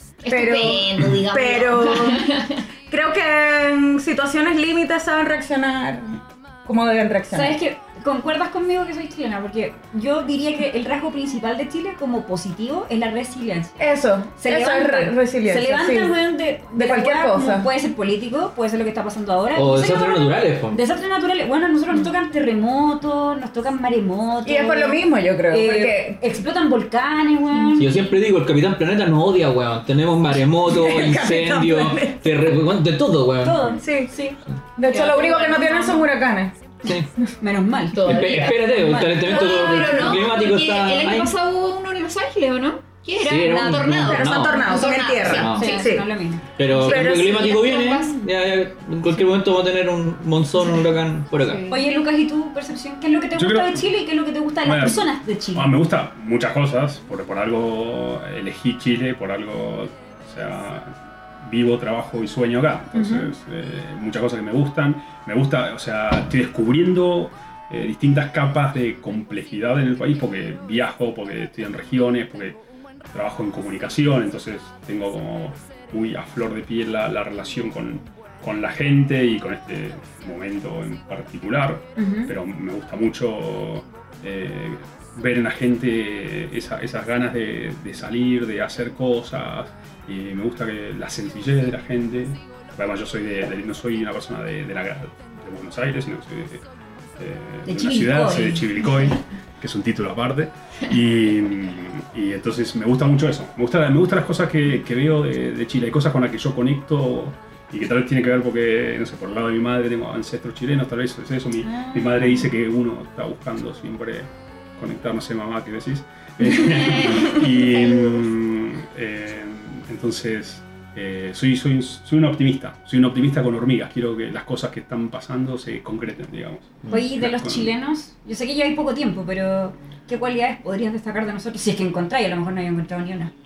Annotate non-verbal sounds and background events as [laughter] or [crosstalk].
Pero, Estupendo, digamos. pero [laughs] creo que en situaciones límites saben reaccionar como deben reaccionar. ¿Sabes qué? ¿Concuerdas conmigo que soy chilena? Porque yo diría que el rasgo principal de Chile como positivo es la resiliencia. Eso, Se eso es levanta, re- resiliencia. Se levanta, sí. weón, de, la cualquier weá, como cosa. Puede ser político, puede ser lo que está pasando ahora. O No sé qué desastres weón- naturales, po. Desastres naturales. Bueno, a nosotros nos tocan terremotos, nos tocan maremotos. Mm. Y es por lo mismo, yo creo. eh, explotan volcanes, weón. Yo siempre digo, el Capitán Planeta nos odia, weón. Tenemos [laughs] maremotos, incendios, terre- weón, de todo, weón. Todo. porque, sí, Sí, de hecho Pero lo único todo que no tienen son huracanes. Sí. menos mal. Espe- espérate, el calentamiento Claro, ¿no? climático Porque está. el ahí. año pasado hubo uno en Los Ángeles, ¿o no? ¿Qué era? Sí, era Nada, un- tornado. un Pero son No. tornados, son en tierra. Sí, Sí, sí. sí. no es lo mismo. Pero, Pero el sí, cambio climático las viene, tropas. ya, ya, en cualquier momento va a tener un monzón, un huracán por acá. Oye, Lucas, ¿y tu percepción? ¿Qué es lo que te Yo gusta creo- de Chile y qué es lo que te gusta de Bueno, las personas de Chile? Ah, me gusta muchas cosas, por, por algo elegí Chile, por algo, o sea, vivo, trabajo y sueño acá. Entonces, eh, muchas cosas que me gustan. Me gusta, o sea, estoy descubriendo eh, distintas capas de complejidad en el país porque viajo, porque estoy en regiones, porque trabajo en comunicación, entonces tengo como muy a flor de piel la, la relación con, con la gente y con este momento en particular Ujú. pero me gusta mucho eh, ver en la gente esa- esas ganas de, de salir, de hacer cosas, y me gusta que la sencillez de la gente. Además, yo soy de, de- no soy una persona de, de la, gra- de Buenos Aires, sino que soy de, de- de una Chivilcoy. ciudad, soy de Chivilcoy, que es un título aparte. Y, y entonces me gusta mucho eso. Me gusta, me gustan las cosas que, que veo de, de Chile. Hay cosas con las que yo conecto y que tal vez tiene que ver porque, no sé, por el lado de mi madre tengo ancestros chilenos, tal vez es eso. Mi, Ah. mi madre dice que uno está buscando siempre conectar, no sé, mamá, ¿qué decís? [laughs] y mm, eh, entonces eh, soy, soy, soy un optimista, soy un optimista con hormigas, quiero que las cosas que están pasando se concreten, digamos. Oye, ¿y de Mm. los chilenos, yo sé que lleváis poco tiempo, pero ¿qué cualidades podrías destacar de nosotros? Si es que encontráis, a lo mejor no había encontrado ni una.